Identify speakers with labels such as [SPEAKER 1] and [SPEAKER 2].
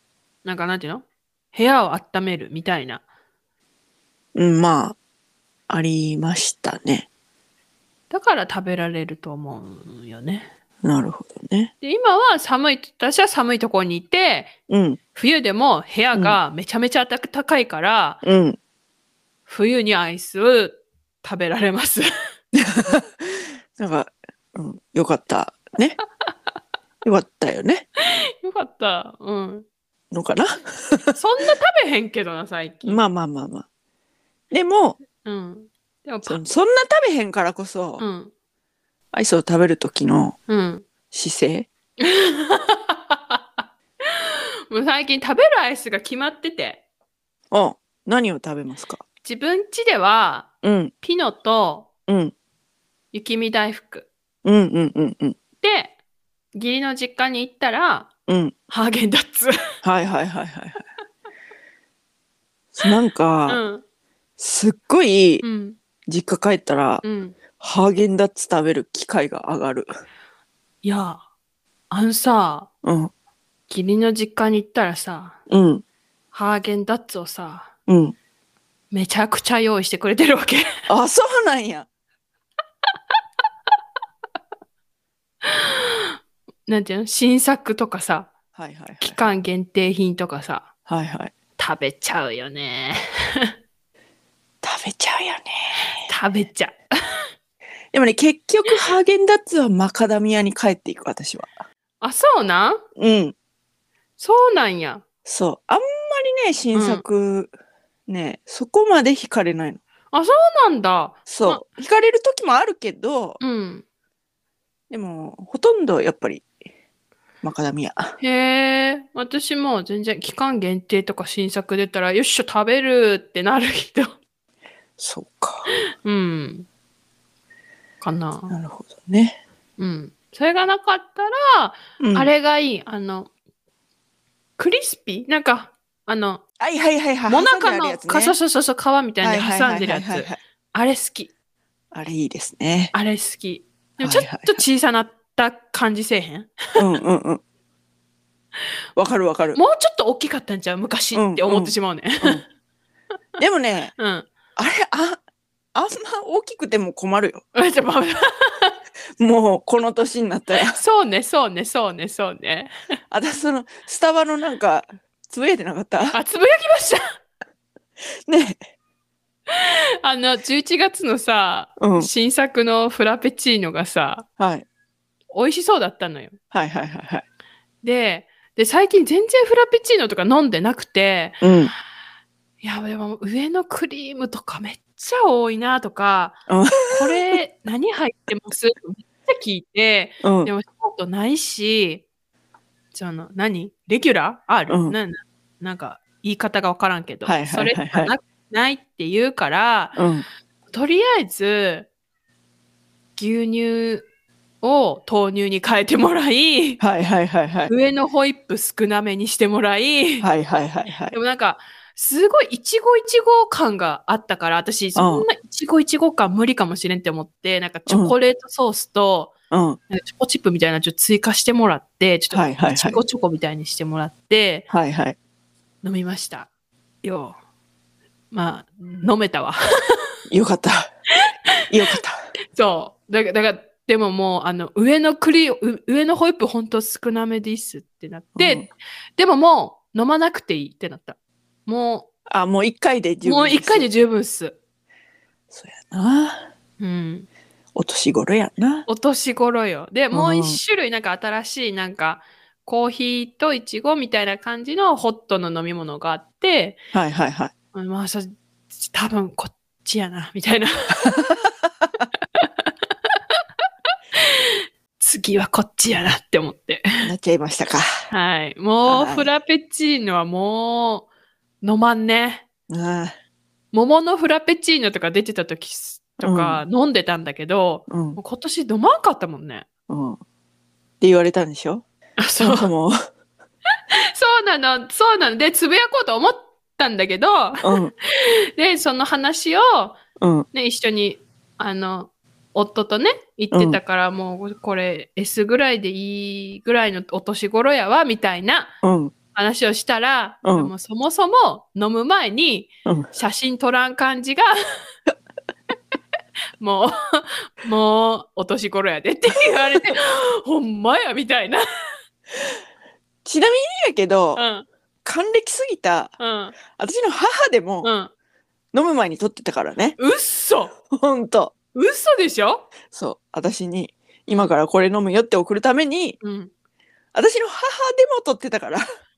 [SPEAKER 1] なんか、なんていうの部屋を温めるみたいな。
[SPEAKER 2] うん、まあ、ありましたね。
[SPEAKER 1] だから食べられると思うんよね。
[SPEAKER 2] なるほどね。
[SPEAKER 1] で、今は寒い、私は寒いところにいて、
[SPEAKER 2] うん、
[SPEAKER 1] 冬でも部屋がめちゃめちゃ暖かいから、
[SPEAKER 2] うん。
[SPEAKER 1] 冬にアイスを食べられます。
[SPEAKER 2] なんか、うん、よかった ね。よかったよね。
[SPEAKER 1] よかった。うん。
[SPEAKER 2] のかな
[SPEAKER 1] そんな食べへんけどな、最近。
[SPEAKER 2] まあまあまあまあ。でも、
[SPEAKER 1] うん。でもパ
[SPEAKER 2] そそんな食べへんからこそ、
[SPEAKER 1] うん。
[SPEAKER 2] アイスを食べる時の
[SPEAKER 1] うん。
[SPEAKER 2] 姿勢。
[SPEAKER 1] もう最近食べるアイスが決まってて、
[SPEAKER 2] うん。何を食べますか
[SPEAKER 1] 自分家では
[SPEAKER 2] うん、
[SPEAKER 1] ピノと
[SPEAKER 2] うん、
[SPEAKER 1] 雪見大福。
[SPEAKER 2] うん、うん、うん、うん。
[SPEAKER 1] で、義理の実家に行ったら
[SPEAKER 2] うん。
[SPEAKER 1] ハーゲンダッツ。
[SPEAKER 2] はいはいはいはいはい。なん
[SPEAKER 1] う
[SPEAKER 2] か、
[SPEAKER 1] ん。
[SPEAKER 2] すっごい
[SPEAKER 1] うん。
[SPEAKER 2] 実家帰ったら、
[SPEAKER 1] うん。
[SPEAKER 2] ハーゲンダッツ食べる機会が上がる。
[SPEAKER 1] いや、あのさ、
[SPEAKER 2] うん、
[SPEAKER 1] 義理の実家に行ったらさ、
[SPEAKER 2] うん、
[SPEAKER 1] ハーゲンダッツをさ、
[SPEAKER 2] うん。
[SPEAKER 1] めちゃくちゃ用意してくれてるわけ。
[SPEAKER 2] あ、そうなんや。
[SPEAKER 1] なんていうの新作とかさ、
[SPEAKER 2] はいはいはい。
[SPEAKER 1] 期間限定品とかさ、
[SPEAKER 2] はいはい。
[SPEAKER 1] 食べちゃうよね。
[SPEAKER 2] 食べちゃうよね。
[SPEAKER 1] 食べちゃう。
[SPEAKER 2] でもね、結局、ハーゲンダッツはマカダミアに帰っていく、私は。
[SPEAKER 1] あ、そうなん
[SPEAKER 2] うん。
[SPEAKER 1] そうなんや。
[SPEAKER 2] そう。あんまりね、新作、ね、そこまで惹かれないの。
[SPEAKER 1] あ、そうなんだ。
[SPEAKER 2] そう。惹かれる時もあるけど、
[SPEAKER 1] うん。
[SPEAKER 2] でも、ほとんどやっぱり、マカダミア。
[SPEAKER 1] へえ。私も全然期間限定とか新作出たら、よっしょ、食べるってなるけど。
[SPEAKER 2] そうか。
[SPEAKER 1] うん。かな。
[SPEAKER 2] なるほどね。
[SPEAKER 1] うん。それがなかったら、
[SPEAKER 2] うん
[SPEAKER 1] あれがいい。あの、クリスピーなんか、あの、
[SPEAKER 2] はいはいはいはい。
[SPEAKER 1] もな
[SPEAKER 2] 挟ん
[SPEAKER 1] か
[SPEAKER 2] である
[SPEAKER 1] の、
[SPEAKER 2] やつね
[SPEAKER 1] かそうそうそうそう、皮みたいに
[SPEAKER 2] はい
[SPEAKER 1] 挟んでる
[SPEAKER 2] は
[SPEAKER 1] や
[SPEAKER 2] いはいはい
[SPEAKER 1] つ
[SPEAKER 2] はい。
[SPEAKER 1] あれ好き。
[SPEAKER 2] あれいいですね。
[SPEAKER 1] あれ好き。でも
[SPEAKER 2] はいは
[SPEAKER 1] ちょ
[SPEAKER 2] い
[SPEAKER 1] っ
[SPEAKER 2] はい
[SPEAKER 1] と小さなった感じせえへん、
[SPEAKER 2] うんうんうん。わかるわかる。
[SPEAKER 1] もうちょっと大きかったんちゃう昔って思ってしまうね。
[SPEAKER 2] でもね、
[SPEAKER 1] うん。
[SPEAKER 2] あれ、あ、あんま大きくても困るよ。
[SPEAKER 1] うん、 じゃあまあ
[SPEAKER 2] もうこの年になった ら。
[SPEAKER 1] そうね、そうね、そうね、そうね。
[SPEAKER 2] あたその、スタバのなんか、つぶやいてなかった
[SPEAKER 1] あ、つぶやきました。
[SPEAKER 2] ね。
[SPEAKER 1] あの、11月のさ、
[SPEAKER 2] うん。はい。
[SPEAKER 1] 新作のフラペチーノがさ、
[SPEAKER 2] はい
[SPEAKER 1] 美味しそうだったのよ。
[SPEAKER 2] はいはいはい。
[SPEAKER 1] で、で、最近全然フラペチーノとか飲んでなくて、
[SPEAKER 2] うん。
[SPEAKER 1] いや、でも上のクリームとかめっちゃ多いなとか、
[SPEAKER 2] うん
[SPEAKER 1] これ何入ってますめっちゃ聞いて、
[SPEAKER 2] うん
[SPEAKER 1] で。もショートないし、その、何レギュラーある、
[SPEAKER 2] うん
[SPEAKER 1] なななんか、言い方がわからんけど、
[SPEAKER 2] はいはいはいはい
[SPEAKER 1] それしかなないって言うから、
[SPEAKER 2] うん。
[SPEAKER 1] とりあえず、牛乳を豆乳に変えてもらい、
[SPEAKER 2] はいはいはいはい。
[SPEAKER 1] 上のホイップ少なめにしてもらい、
[SPEAKER 2] はいはいはいは
[SPEAKER 1] で
[SPEAKER 2] い。
[SPEAKER 1] もなんか、すごいいちごいちご感があったから、私、そんないちごいちご感無理かもしれんって思って、なんかチョコレートソースと、
[SPEAKER 2] うん。はい
[SPEAKER 1] なんかチョコチップみたいなのちょっと追加してもらって、ちょっ
[SPEAKER 2] はいは
[SPEAKER 1] と
[SPEAKER 2] い
[SPEAKER 1] いち。ごチョコみたいにしてもらって、
[SPEAKER 2] はいはい。
[SPEAKER 1] 飲みました。よう。まあ、飲めたわ。
[SPEAKER 2] よかった。よかった。
[SPEAKER 1] そう。だから、だからでももう、あの、上の栗を、う上のホイップほんと少なめですってなって、
[SPEAKER 2] うん
[SPEAKER 1] でももう飲まなくていいってなった。も
[SPEAKER 2] あ、もう一回で
[SPEAKER 1] う、
[SPEAKER 2] 十分。
[SPEAKER 1] もう一回。で十分っす。
[SPEAKER 2] そうやな。
[SPEAKER 1] うん。
[SPEAKER 2] お年頃やな。
[SPEAKER 1] お年頃よ。で、もう
[SPEAKER 2] うん
[SPEAKER 1] 一種類なんか新しいなんか、コーヒーとイチゴみたいな感じのホットの飲み物があって、
[SPEAKER 2] はいはいはい。
[SPEAKER 1] うんまあ、そ多分こっちやな、みた いな。次はこっちやなって思って。
[SPEAKER 2] なっちゃいましたか。
[SPEAKER 1] はい。もう、
[SPEAKER 2] はい
[SPEAKER 1] フラペチーノはもう、飲まんね。
[SPEAKER 2] あ
[SPEAKER 1] 桃のフラペチーノとか出てた時とか飲んでたんだけど、
[SPEAKER 2] ーうん
[SPEAKER 1] もう今年飲まんかったもんね。
[SPEAKER 2] うん。って言われたんでしょ
[SPEAKER 1] あ
[SPEAKER 2] そ
[SPEAKER 1] そう
[SPEAKER 2] も。そも。
[SPEAKER 1] そうなの、そうなの。で、つぶやこうと思ったんだけど、
[SPEAKER 2] うん。
[SPEAKER 1] で、その話を、
[SPEAKER 2] うん。
[SPEAKER 1] ね、一緒に、あの、夫とね、行ってたから、もう、これ、S ぐらいでいいぐらいのお年頃やわ、みたいな
[SPEAKER 2] うん。
[SPEAKER 1] 話をしたら、
[SPEAKER 2] うん
[SPEAKER 1] でもそもそも飲む前に
[SPEAKER 2] うん、
[SPEAKER 1] 写真撮らん感じが、 もう、もう、お年頃やでって言わ れて、ほんまや、みたいな。
[SPEAKER 2] ちなみにやけど
[SPEAKER 1] う、ん、
[SPEAKER 2] 還暦すぎた、
[SPEAKER 1] うん、
[SPEAKER 2] 私の母でも
[SPEAKER 1] う、ん。
[SPEAKER 2] 飲む前に撮ってたからね。
[SPEAKER 1] うっそ
[SPEAKER 2] ほんと。
[SPEAKER 1] 嘘でしょ
[SPEAKER 2] そう。私に、今からこれ飲むよって送るために、
[SPEAKER 1] うん。
[SPEAKER 2] 私の母でも撮ってたから。